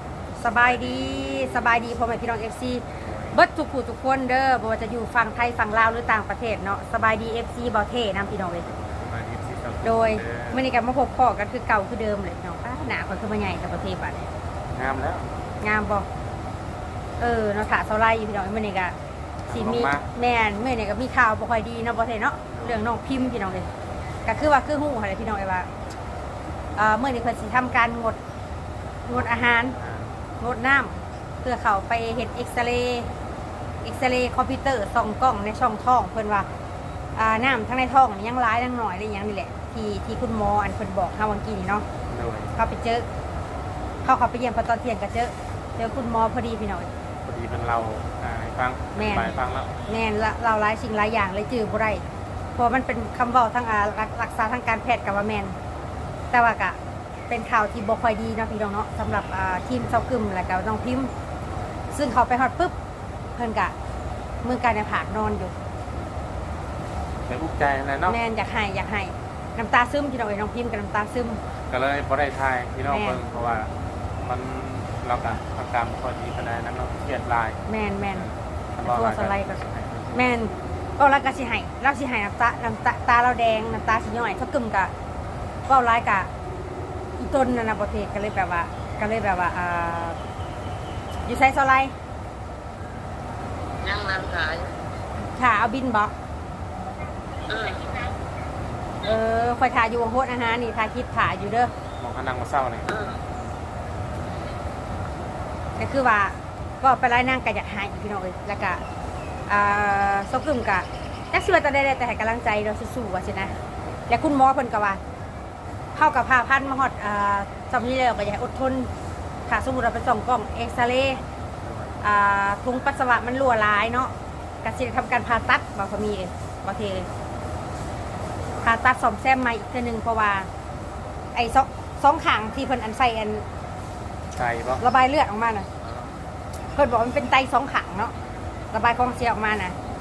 สบายดีสบายดีพ่อแม่พี่น้องเอฟซีเบิดทุกผู้ทุกคนเด้อบ่ว่าจะอยู่ฝั่งไทยฝั่งลาวหรือต่างประเทศเนาะสบายดีเอฟซีบ่าวเท่นํพี่น้องเลยมาที่สิครับโดยมื้อนี้ก็มาพบพ่อกันคือเก่าคือเดิมเลยพี่น้องป้าหน้าคนคือมาใหญ่กับประเทศบัดนี้งามแล้วงามบ่เออเนาะถาเซาไลอยู่พี่น้องมื้อนี้ก็สิมีลงมาแม่นมื้อนี้ก็มีข่าวบ่ค่อยดีเนาะบ่เท่เนาะเรื่องน้องพิมพ์พี่น้องเลยก็คือว่าคือฮู้หั่นแหละพี่น้องเอ้ยว่า เอ่อมื้อนี้เพิ่นสิทำการงดงดอาหารอ่างดน้ำเพื่อเขาไปเห็นเอ็กซเรย์เอ็กซเรย์คอมพิวเตอร์ส่องกล้องในช่องท้องเพื่อนว่าอ่าน้ำทั้งในท้องนี่ยังร้ายทั้งหน่อยอะไรอย่างนี้แหละที่ที่คุณหมออันเพิ่นบอกเฮาวันกี้นี่เนาะ โดยเขาไปเจอ เขาเขาไปเยี่ยมพอตอนเที่ยงก็เจอ เจอคุณหมอพอดีพี่น้อย พอดีเป็นเราอ่าให้ฟังแม่นบ่ายฟังแล้วแน่นละเราหลายสิ่งหลายอย่างเลยจื้อบ่ได้เพราะมันเป็นคำเว้าทางอ่ารักรักษาทางการแพทย์กับว่าแมน แต่ว่าก็เป็นข่าวที่บ่ค่อยดีเนาะพี่น้องเนาะสำหรับอ่าทีมเซากึมและก็น้องพิมพ์ ซึ่งเขาไปฮอดปุ๊บเพิ่นกะมือการในผากนอนอยู่แต่อุกใจอะไรเนาะแม่นอยากให้อยากให้น้ำตาซึมพี่น้องเอ้ยน้องพิมพ์กับน้ำตาซึม ก็เลยบ่ได้ทายพี่น้องแม่เบิ่งเพราะว่ามันเราก็อาการบ่ค่อยดีปานใดนั้นเนาะเครียดหลายแม่นแม่นทำตัวว่าสไลด์ก็แม่นก็แล้วก็สิให้เราสิให้น้ำตาน้ำตาตาเราแดงน้ำตาสิย่อยเท่ากึมกะ เว้าร้ายกะอีต้นนั่นน่ะบ่เทก็เลยแบบว่า ก็เลยแบบว่าอ่าอยู่ไสสไลด์ยังนั่งขายถ้าเอาบินบ่เออเออคอยถ่ายอยู่วงโฮดอาหารนี่ถ่ายคลิปถ่ายอยู่เด้อมองเขานั่งมาเศร้านี่เออก็คือว่าก็ไปไล่นั่งกะอยากหายพี่น้องเอ้ยแล้วก็อ่าซอกกึมกะจักสิว่าตอนใดๆแต่ให้กำลังใจเราสู้ๆว่าสินะ แล้วคุณหมอเพิ่นก็ว่า เข้ากับพาพันธุ์มาฮอดอ่าสำนี้แล้วก็อย่าให้อดทนถ้าสมมุติเราไปส่องกล้องเอ็กซเรย์อ่าถุงปัสสาวะมันรั่วหลายเนาะก็สิได้ทำการผ่าตัดบ่พอมีเอ้ยบ่เทเลยผ่าตัดซ่อมแซมใหม่อีกเทื่อหนึงเพราะว่า ไอ้สองสองข้างที่เพิ่นอันใส่อันใจบ่ระบายเลือดออกมาน่ะเพิ่นบอกมันเป็นไตสองขังเนาะระบายของเสียออกมาน่ะ